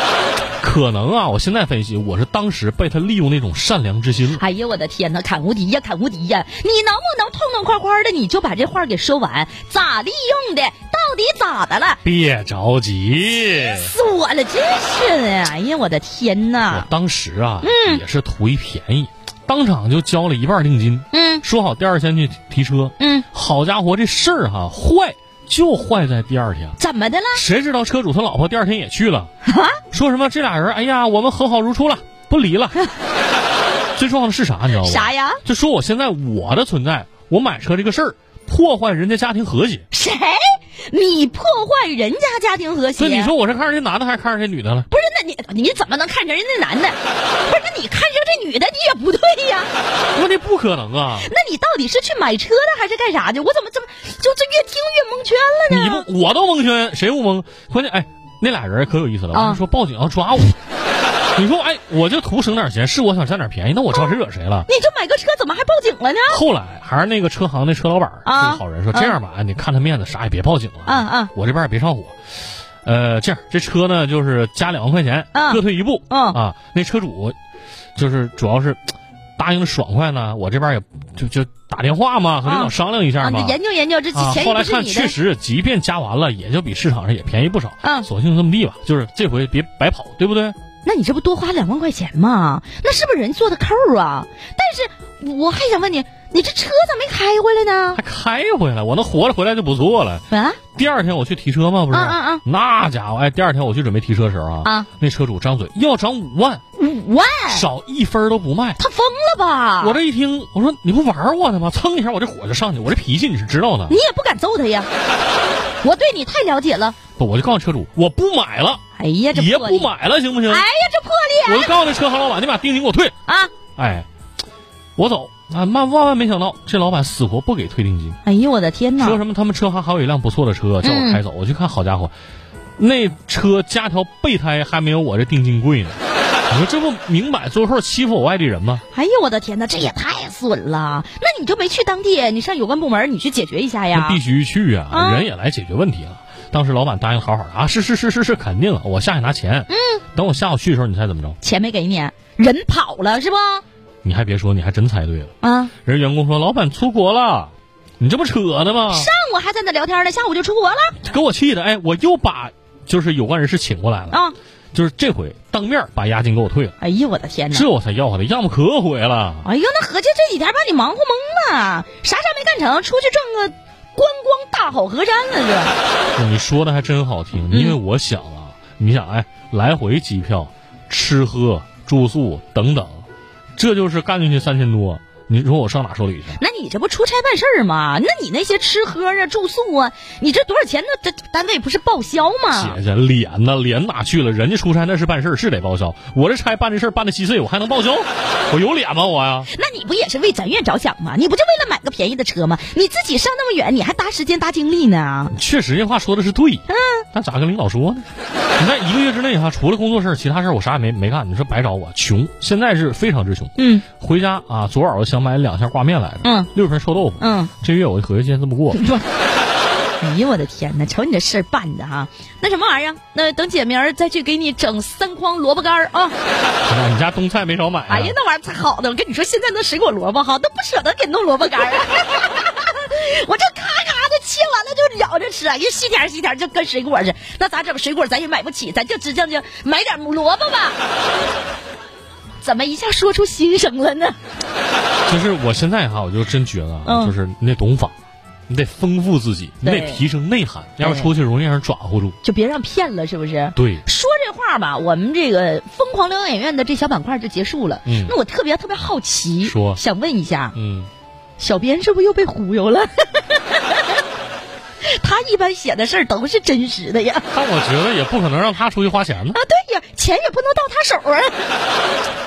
可能啊，我现在分析，我是当时被他利用那种善良之心了。 哎呀，我的天呐，砍无敌呀，砍无敌呀！你能不能痛痛快快的，你就把这话给说完？咋利用的？到底咋的了？别着急，死我了，真是的！哎呀，我的天我呐！当时啊、嗯也是图一便宜，当场就交了一半定金，嗯说好第二天去提车。嗯，好家伙，这事儿哈、坏就坏在第二天。怎么的了？谁知道车主他老婆第二天也去了，啊说什么这俩人哎呀，我们和好如初了，不离 了。最重要的是啥，你知道吗？啥呀？就说我现在我的存在，我买车这个事儿破坏人家家庭和谐。谁？你破坏人家家庭和谐？所以你说我是看上这男的还是看上这女的了？不是？那你你怎么能看上人家男的？不是？那你看上这女的，你也不对呀。我说这不可能啊！那你到底是去买车的还是干啥的？我怎么这么就这越听越蒙圈了呢？你不我都蒙圈，谁不蒙？关键哎，那俩人可有意思了，啊我就说报警要抓我。 你说哎，我就图省点钱，是我想占点便宜，那我招谁惹谁了？你就买个车，怎么还报警了呢？后来还是那个车行那车老板儿是啊个好人，说这样吧，哎你看他面子，啥也别报警了。嗯嗯，我这边也别上火。呃，这样这车呢，就是加两万块钱，嗯各退一步。嗯啊，那车主就是主要是答应的爽快呢，我这边也就就打电话嘛，和领导嗯商量一啊，下你嘛。研究研究，这啊，钱后又来不是看你确的，实，即便加完了，也就比市场上也便宜不少。嗯索性这么地吧，就是这回别白跑，对不对？那你这不多花两万块钱吗？那是不是人做的扣啊？但是我还想问你，你这车咋没开回来呢还？开回来，我能活着回来就不错了。啊第二天我去提车嘛，不是？啊啊 啊那家伙，哎，第二天我去准备提车时候啊，啊，哎那车主张嘴要涨五万，五万，少一分都不卖。他疯了吧？我这一听，我说你不玩我呢吗？蹭一下，我这火就上去，我这脾气你是知道的你。也不敢揍他呀？ 我对你太了解了。不，我就告诉车主，我不买了，哎呀，这也魄力不！买了，行不行？哎呀，这魄我力就告诉那车行老板，你把定金给我退。啊！啊哎，我走啊！万万万没想到，这老板死活不给退定金，哎呦，我的嗯天说哪！什么他们车行还有一辆不错的车，叫我开走。我去看，好家伙，那车加条备胎还没有我这定金贵 呢。你说这不明摆最后欺负我外地人吗？哎呦，我的天哪，这也太损了！那你就没去当地，你上有关部门，你去解决一下哎呀那？必须去啊！啊人也来解决问题了。当时老板答应好好的啊，是是是是是，肯定了，我下去拿钱。嗯，等我下午去的时候，你猜怎么着？钱没给你，人跑了是不？你还别说，你还真猜对了。啊，人员工说老板出国了，你这不扯呢吗？上午还在那聊天呢，下午就出国了给我气的，哎，我又把就是有关人士请过来了，啊！就是这回当面把押金给我退了，哎呦，我的天哪！这我才要回来，要么可悔了。哎呦，那合计这几天把你忙活懵了，啥啥没干成，出去转个观光大好河山 了你说的还真好听，因为我想啊，你想，哎，来回机票、吃喝、住宿等等，这就是干进去三千多，你说我上哪受理去？这。那你这不出差办事儿吗？那你那些吃喝啊、住宿啊，你这多少钱？那这单位不是报销吗？姐姐，脸呐，脸哪去了？人家出差那是办事儿，是得报销。我这差办这事儿办的稀碎，我还能 报销？我有脸吗？我呀、那你不也是为咱院着想吗？你不就为了买个便宜的车吗？你自己上那么远，你还搭时间搭精力呢？确实，这话说的是 对，嗯，但咋跟领导说呢？你在一个月之内哈，除了工作事儿，其他事儿我啥也没没干。你说白找我，穷，现在是非常之穷。嗯回家啊，左耳朵想买两箱挂面来着，嗯六瓶臭豆腐。嗯。这月我合计先这 么过，哎呦我的天哪！瞅你这事儿办的哈、那什么玩意儿？啊那等姐明儿再去给你整三筐萝卜干儿啊！哎你家冬菜没少买、啊。哎呀，那玩意儿才好呢！我跟你说，现在那水果萝卜哈，都不舍得给弄萝卜干儿。啊 我这咔咔的切完了就咬着吃，哎呀，细条细条就跟水果似的。那咋整？水果咱也买不起，咱就直接就买点萝卜吧。怎么一下说出心声了呢？就是我现在哈，我就真觉得啊，嗯就是你得懂法，你得丰富自己，你对得提升内涵，要不对出去容易让人抓唬住。就别让骗了，是不是？对，说这话吧，我们这个疯狂疗养院的这小板块就结束了。嗯那我特别特别好奇，说想问一下，嗯，小编是不是又被忽悠了？ 他一般写的事儿都是真实的呀。但我觉得也不可能让他出去花 钱呢，啊，对呀，钱也不能到他手啊。